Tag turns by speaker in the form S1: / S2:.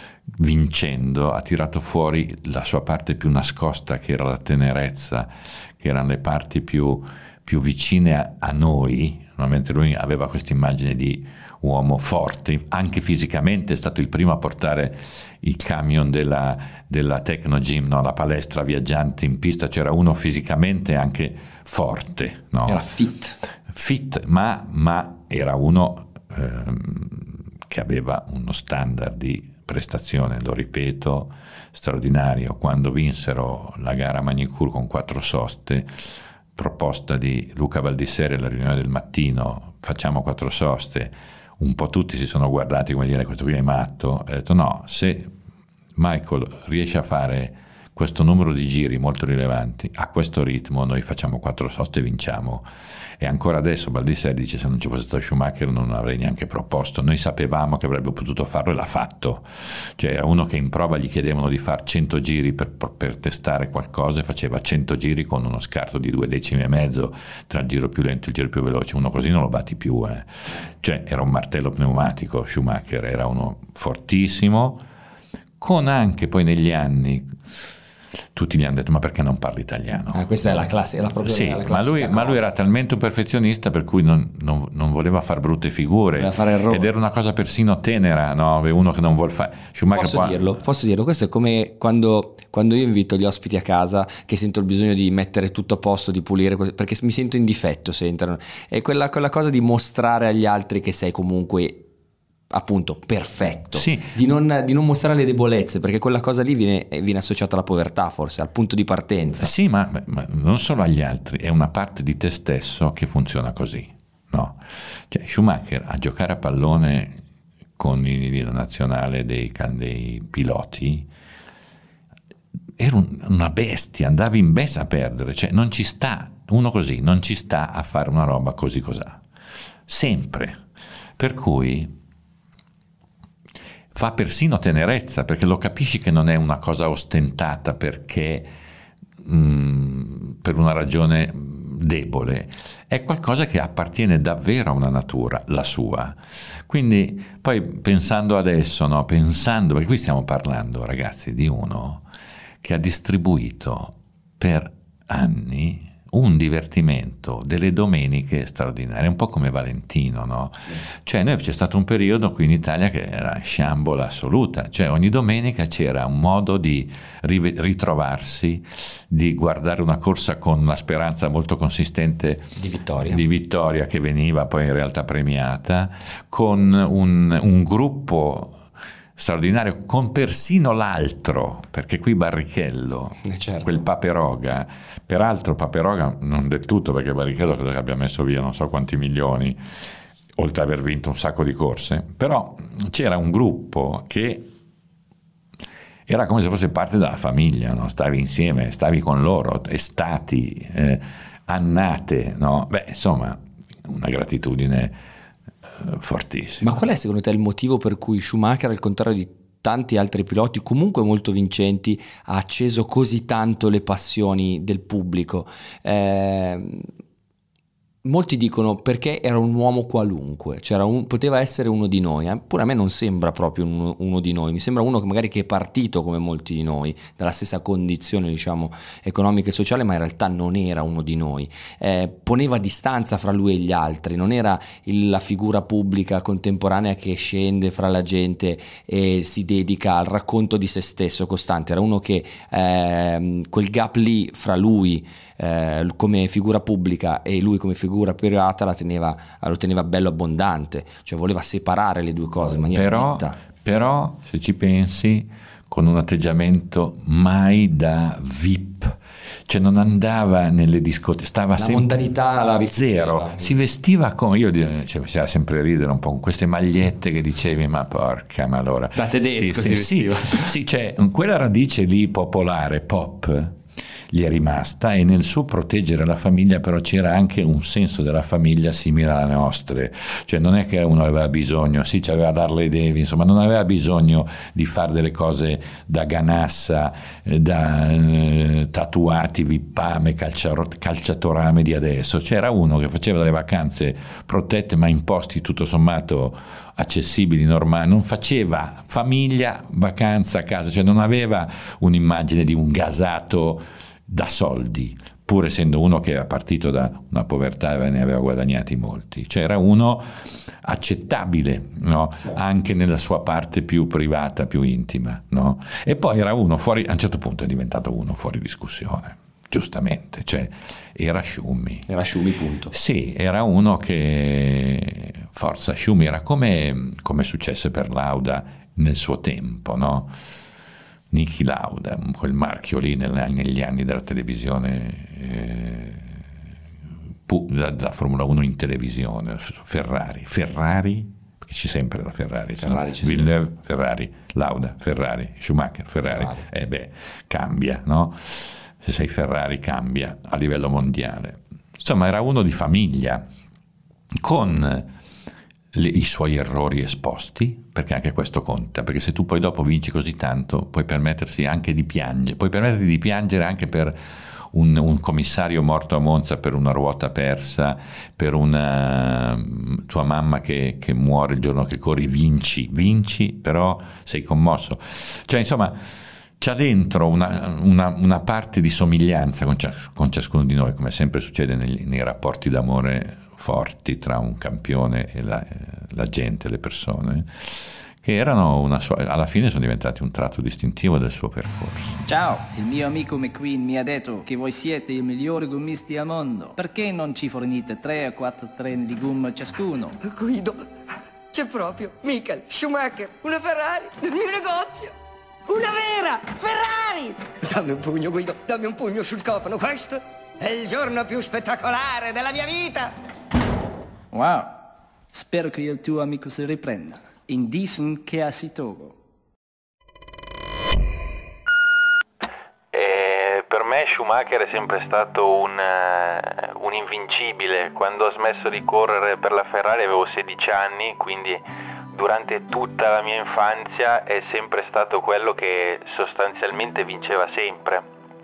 S1: vincendo, ha tirato fuori la sua parte più nascosta, che era la tenerezza, che erano le parti più, più vicine a, a noi, mentre lui aveva questa immagine di uomo forte, anche fisicamente è stato il primo a portare il camion della, della Tecno Gym, no? la palestra viaggiante in pista, c'era uno fisicamente anche forte. No?
S2: Era fit.
S1: Fit, ma, ma era uno ehm, che aveva uno standard di prestazione, lo ripeto, straordinario. Quando vinsero la gara Magnicur con quattro soste, proposta di Luca Valdissere alla riunione del mattino, facciamo quattro soste, un po' tutti si sono guardati come dire questo qui è matto, ho detto no, se Michael riesce a fare questo numero di giri molto rilevanti, a questo ritmo noi facciamo quattro soste e vinciamo. E ancora adesso Baldisseri dice se non ci fosse stato Schumacher non avrei neanche proposto. Noi sapevamo che avrebbe potuto farlo e l'ha fatto. Cioè era uno che in prova gli chiedevano di fare 100 giri per, per testare qualcosa e faceva 100 giri con uno scarto di due decimi e mezzo tra il giro più lento e il giro più veloce. Uno così non lo batti più. Eh. Cioè era un martello pneumatico Schumacher, era uno fortissimo, con anche poi negli anni tutti gli hanno detto ma perché non parli italiano?
S2: Ah, questa è la classe, è la propria
S1: Sì,
S2: la
S1: ma, lui, ma lui era talmente un perfezionista per cui non, non- non voleva fare brutte figure ed era una cosa persino tenera, no? uno che non vuol fare. Schumacher
S2: Posso
S1: poi-
S2: dirlo, posso dirlo, questo è come quando, quando io invito gli ospiti a casa che sento il bisogno di mettere tutto a posto, di pulire, perché mi sento in difetto se entrano. È quella, quella cosa di mostrare agli altri che sei comunque appunto perfetto,
S1: Sì.
S2: di, non, di non mostrare le debolezze, perché quella cosa lì viene, viene associata alla povertà forse, al punto di partenza.
S1: Sì, ma, ma non solo agli altri, è una parte di te stesso che funziona così. No? Cioè, Schumacher a giocare a pallone con il- la nazionale dei, dei piloti era un- una bestia, andavi in bestia a perdere, cioè non ci sta, uno così, non ci sta a fare una roba così cos'ha, sempre. Per cui fa persino tenerezza, perché lo capisci che non è una cosa ostentata perché mm, per una ragione debole, è qualcosa che appartiene davvero a una natura, la sua. Quindi poi pensando adesso, no? pensando, perché qui stiamo parlando ragazzi di uno che ha distribuito per anni un divertimento delle domeniche straordinarie, un po' come Valentino, no? Cioè noi c'è stato un periodo qui in Italia che era sciambola assoluta, cioè ogni domenica c'era un modo di ritrovarsi, di guardare una corsa con una speranza molto consistente
S2: Di vittoria.
S1: di vittoria che veniva poi in realtà premiata, con un, un gruppo straordinario, con persino l'altro, perché qui Barrichello,
S2: Eh, certo.
S1: quel Paperoga, peraltro Paperoga non del tutto, perché Barrichello credo che abbia messo via non so quanti milioni, oltre ad aver vinto un sacco di corse, però c'era un gruppo che era come se fosse parte della famiglia, no? stavi insieme, stavi con loro, estati, eh, annate, no? beh, insomma, una gratitudine fortissima.
S2: Ma qual è secondo te il motivo per cui Schumacher, al contrario di tanti altri piloti comunque molto vincenti, ha acceso così tanto le passioni del pubblico? Eh, molti dicono perché era un uomo qualunque, c'era un- poteva essere uno di noi, eppure a me non sembra proprio uno, uno di noi, mi sembra uno che magari che è partito come molti di noi, dalla stessa condizione diciamo economica e sociale, ma in realtà non era uno di noi, Eh, poneva distanza fra lui e gli altri, non era il- la figura pubblica contemporanea che scende fra la gente e si dedica al racconto di se stesso costante, era uno che ehm, quel gap lì fra lui eh, come figura pubblica e lui come figura privata la teneva, lo teneva bello abbondante, cioè voleva separare le due cose in maniera
S1: però,
S2: netta.
S1: però, se ci pensi, con un atteggiamento mai da VIP, cioè non andava nelle discoteche, stava
S2: La
S1: sempre
S2: mondanità la
S1: zero, si vestiva come io cioè, faceva sempre ridere un po' con queste magliette che dicevi ma porca ma allora
S2: Da tedesco
S1: Sì,
S2: si
S1: sì,
S2: vestiva.
S1: sì, sì, cioè quella radice lì popolare pop gli è rimasta e nel suo proteggere la famiglia però c'era anche un senso della famiglia simile alle nostre. Cioè non è che uno aveva bisogno sì c'aveva l'Harley Davidson ma non aveva bisogno di fare delle cose da ganassa eh, da eh, tatuati vippame calciatorame di adesso. C'era uno che faceva delle vacanze protette ma in posti tutto sommato accessibili, normali, non faceva famiglia, vacanza a casa, cioè non aveva un'immagine di un gasato da soldi, pur essendo uno che era partito da una povertà e ne aveva guadagnati molti, cioè era uno accettabile no? anche nella sua parte più privata, più intima. no? E poi era uno fuori, a un certo punto è diventato uno fuori discussione, giustamente, cioè era Sciummi.
S2: Era Schumi punto.
S1: Sì, era uno che, forza, Schumi era come, come successe per Lauda nel suo tempo, no? Niki Lauda, quel marchio lì nel- negli anni della televisione, eh, pu- Formula 1 in televisione, Ferrari. Ferrari, perché c'è sempre la Ferrari.
S2: Ferrari c'è
S1: Villeneuve. Ferrari, Lauda, Ferrari, Schumacher, Ferrari. Ferrari. E eh beh, cambia, no? Se sei Ferrari cambia a livello mondiale. Insomma, era uno di famiglia, con le, i suoi errori esposti, perché anche questo conta, perché se tu poi dopo vinci così tanto, puoi permettersi anche di piangere, puoi permetterti di piangere anche per un, un, commissario morto a Monza per una ruota persa, per una mm, tua mamma che, che muore il giorno che corri, vinci, vinci, però sei commosso. Cioè, insomma, c'è dentro una, una, una, parte di somiglianza con, con, ciascuno di noi, come sempre succede nei, nei rapporti d'amore forti tra un campione e la, la gente, le persone che erano sua, alla fine sono diventati un tratto distintivo del suo percorso.
S3: Ciao, il mio amico McQueen mi ha detto che voi siete i migliori gommisti al mondo. Perché non ci fornite 3 o 4 treni di gomma ciascuno?
S4: Guido, c'è proprio Michael Schumacher, una Ferrari nel mio negozio. Una vera Ferrari! Dammi un pugno, Guido, dammi un pugno sul cofano. Questo è il giorno più spettacolare della mia vita.
S3: Wow, spero che il tuo amico si riprenda in diesen che Togo.
S5: E per me Schumacher è sempre stato un, uh, un invincibile. Quando ho smesso di correre per la Ferrari avevo 16 anni, quindi durante tutta la mia infanzia è sempre stato quello che sostanzialmente vinceva sempre.